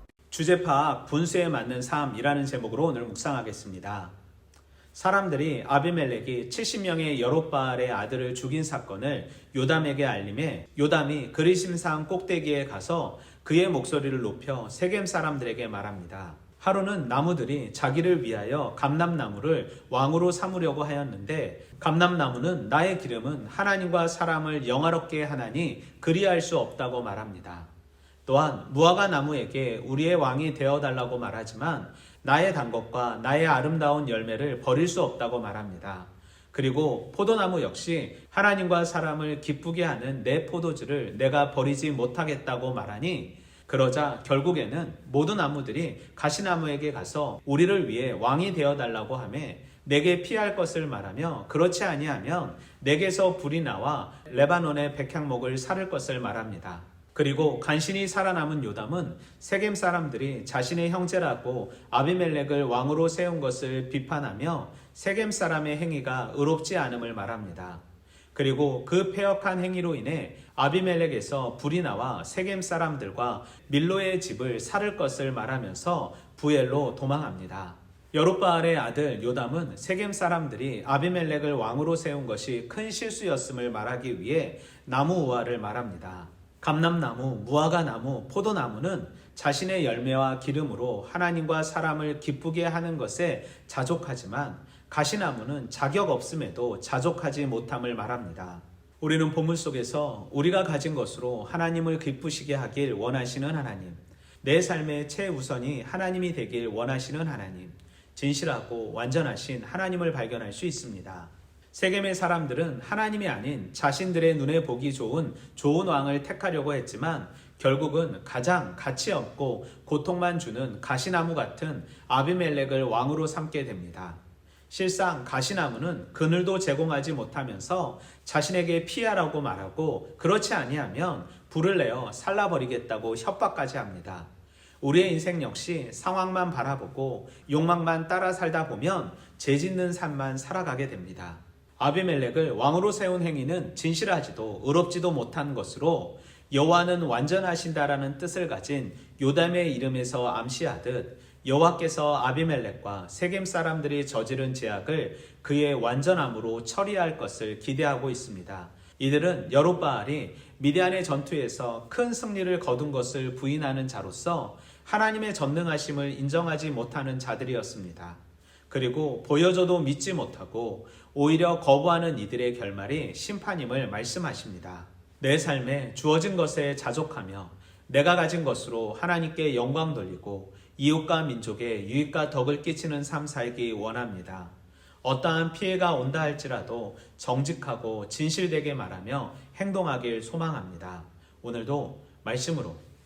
주제 파악 분수에 맞는 삶이라는 제목으로 오늘 묵상하겠습니다. 사람들이 아비멜렉이 70명의 여롯바알의 아들을 죽인 사건을 요담에게 알림해 요담이 그리심산 꼭대기에 가서 그의 목소리를 높여 세겜 사람들에게 말합니다. 하루는 나무들이 자기를 위하여 감람나무를 왕으로 삼으려고 하였는데 감람나무는 나의 기름은 하나님과 사람을 영화롭게 하나니 그리할 수 없다고 말합니다. 또한 무화과 나무에게 우리의 왕이 되어 달라고 말하지만 나의 단 것과 나의 아름다운 열매를 버릴 수 없다고 말합니다. 그리고 포도나무 역시 하나님과 사람을 기쁘게 하는 내 포도주를 내가 버리지 못하겠다고 말하니 그러자 결국에는 모든 나무들이 가시나무에게 가서 우리를 위해 왕이 되어 달라고 하매 내게 피할 것을 말하며 그렇지 아니하면 내게서 불이 나와 레바논의 백향목을 사를 것을 말합니다. 그리고 간신히 살아남은 요담은 세겜 사람들이 자신의 형제라고 아비멜렉을 왕으로 세운 것을 비판하며 세겜 사람의 행위가 의롭지 않음을 말합니다. 그리고 그 폐역한 행위로 인해 아비멜렉에서 불이 나와 세겜 사람들과 밀로의 집을 사를 것을 말하면서 부엘로 도망합니다. 여룻바알의 아들 요담은 세겜 사람들이 아비멜렉을 왕으로 세운 것이 큰 실수였음을 말하기 위해 나무 우화를 말합니다. 감람나무, 무화과나무, 포도나무는 자신의 열매와 기름으로 하나님과 사람을 기쁘게 하는 것에 자족하지만 가시나무는 자격 없음에도 자족하지 못함을 말합니다. 우리는 본문 속에서 우리가 가진 것으로 하나님을 기쁘시게 하길 원하시는 하나님, 내 삶의 최우선이 하나님이 되길 원하시는 하나님, 진실하고 완전하신 하나님을 발견할 수 있습니다. 세겜의 사람들은 하나님이 아닌 자신들의 눈에 보기 좋은 좋은 왕을 택하려고 했지만 결국은 가장 가치 없고 고통만 주는 가시나무 같은 아비멜렉을 왕으로 삼게 됩니다. 실상 가시나무는 그늘도 제공하지 못하면서 자신에게 피하라고 말하고 그렇지 아니하면 불을 내어 살라버리겠다고 협박까지 합니다. 우리의 인생 역시 상황만 바라보고 욕망만 따라 살다 보면 죄 짓는 삶만 살아가게 됩니다. 아비멜렉을 왕으로 세운 행위는 진실하지도 의롭지도 못한 것으로 여호와는 완전하신다라는 뜻을 가진 요담의 이름에서 암시하듯 여호와께서 아비멜렉과 세겜 사람들이 저지른 죄악을 그의 완전함으로 처리할 것을 기대하고 있습니다. 이들은 여롯바알이 미디안의 전투에서 큰 승리를 거둔 것을 부인하는 자로서 하나님의 전능하심을 인정하지 못하는 자들이었습니다. 그리고 보여줘도 믿지 못하고 오히려 거부하는 이들의 결말이 심판임을 말씀하십니다. 내 삶에 주어진 것에 자족하며 내가 가진 것으로 하나님께 영광 돌리고 이웃과 민족에 유익과 덕을 끼치는 삶 살기 원합니다. 어떠한 피해가 온다 할지라도 정직하고 진실되게 말하며 행동하길 소망합니다. 오늘도 말씀으로